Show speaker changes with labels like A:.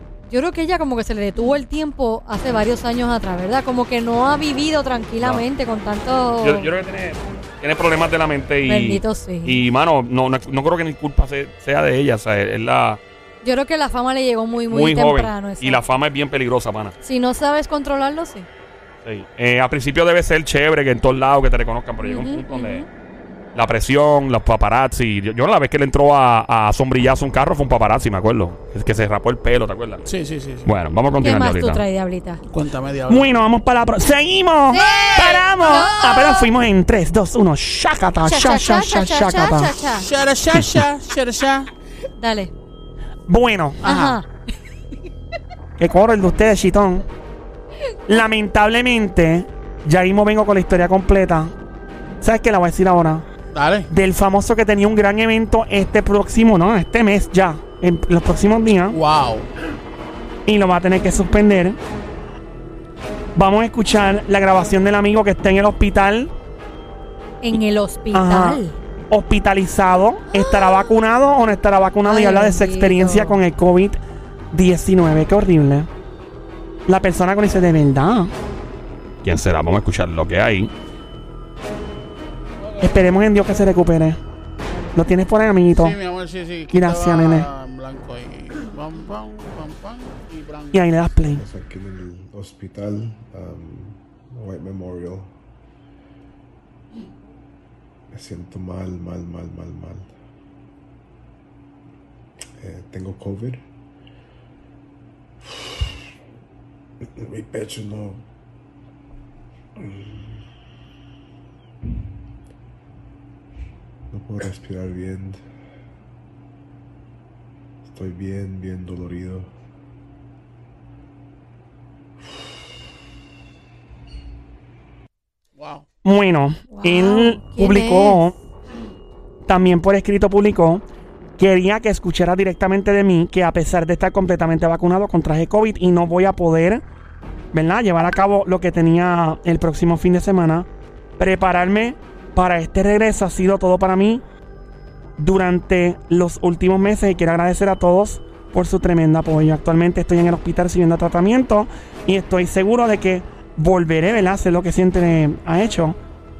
A: Yo creo que ella como que se le detuvo el tiempo hace varios años atrás, ¿verdad? Como que no ha vivido tranquilamente con tanto...
B: Yo, yo creo que tiene, tiene problemas de la mente y.
A: Bendito sí.
B: Y, mano, no, no, no creo que ni culpa se- sea de ella. O sea, es la.
A: Yo creo que la fama le llegó muy, muy,
B: Muy, joven.
A: temprano.
B: Y
A: exacto.
B: la fama es bien peligrosa, pana.
A: Si no sabes controlarlo, sí.
B: Sí. Eh, al principio debe ser chévere que en todos lados que te reconozcan, pero llega un punto donde la presión, los paparazzi. Yo, yo la vez que le entró a, a sombrillazo un carro fue un paparazzi, me acuerdo. Es que se rapó el pelo, ¿te acuerdas?
C: Sí, sí, sí. sí.
B: Bueno, vamos a
A: ¿Qué
B: continuar
A: más
B: ahorita.
A: tú traes, Diablita?
C: Cuéntame, diablo.
D: Bueno, vamos para la pro- ¡Seguimos!
A: Sí.
D: ¡Paramos!
A: No.
D: Ah, pero fuimos en 3, 2, 1. ¡Shakata!
A: Cha, cha,
D: ¡Shakata!
A: cha, cha, cha,
D: ¡Shakata!
A: cha, cha.
C: Shara, sha, sha, shara, sha.
A: Dale.
D: Bueno,
A: Ajá.
D: que coro el de ustedes, chitón. Lamentablemente, ya mismo vengo con la historia completa. ¿Sabes qué la voy a decir ahora?
C: Dale.
D: Del famoso que tenía un gran evento este próximo, no, este mes ya, en los próximos días,
C: Wow.
D: y lo va a tener que suspender. Vamos a escuchar la grabación del amigo que está en el hospital
A: En el
D: Ajá.
A: hospital. Ah.
D: hospitalizado, estará vacunado o no estará vacunado
A: Ay,
D: y habla de su
A: bendito.
D: experiencia con el COVID-19. Qué horrible. La persona con dice, de verdad.
B: ¿Quién será? Vamos a escuchar lo que hay.
D: Esperemos en Dios que se recupere. Lo tienes por ahí, amiguito.
C: Sí, mi amor, sí, sí.
D: Gracias,
C: Estaba
D: nene.
C: en Blanco ahí. Pam, pam, pam, pam. Y blanco.
D: Y ahí le das play.
E: was like in the hospital, um, White Memorial. Me siento mal, mal, mal, mal, mal. Eh, tengo COVID. Mi pecho no. No puedo respirar bien. Estoy bien, bien dolorido.
C: Wow.
D: Bueno,
A: Wow,
D: él
A: ¿quién
D: publicó, también por escrito publicó, quería que escuchara directamente de mí que a pesar de estar completamente vacunado contraje COVID y no voy a poder, ¿verdad?, llevar a cabo lo que tenía el próximo fin de semana. Prepararme para este regreso ha sido todo para mí durante los últimos meses y quiero agradecer a todos por su tremendo apoyo. Actualmente estoy en el hospital siguiendo tratamiento y estoy seguro de que volveré, ¿verdad?, a hacer lo que siempre ha hecho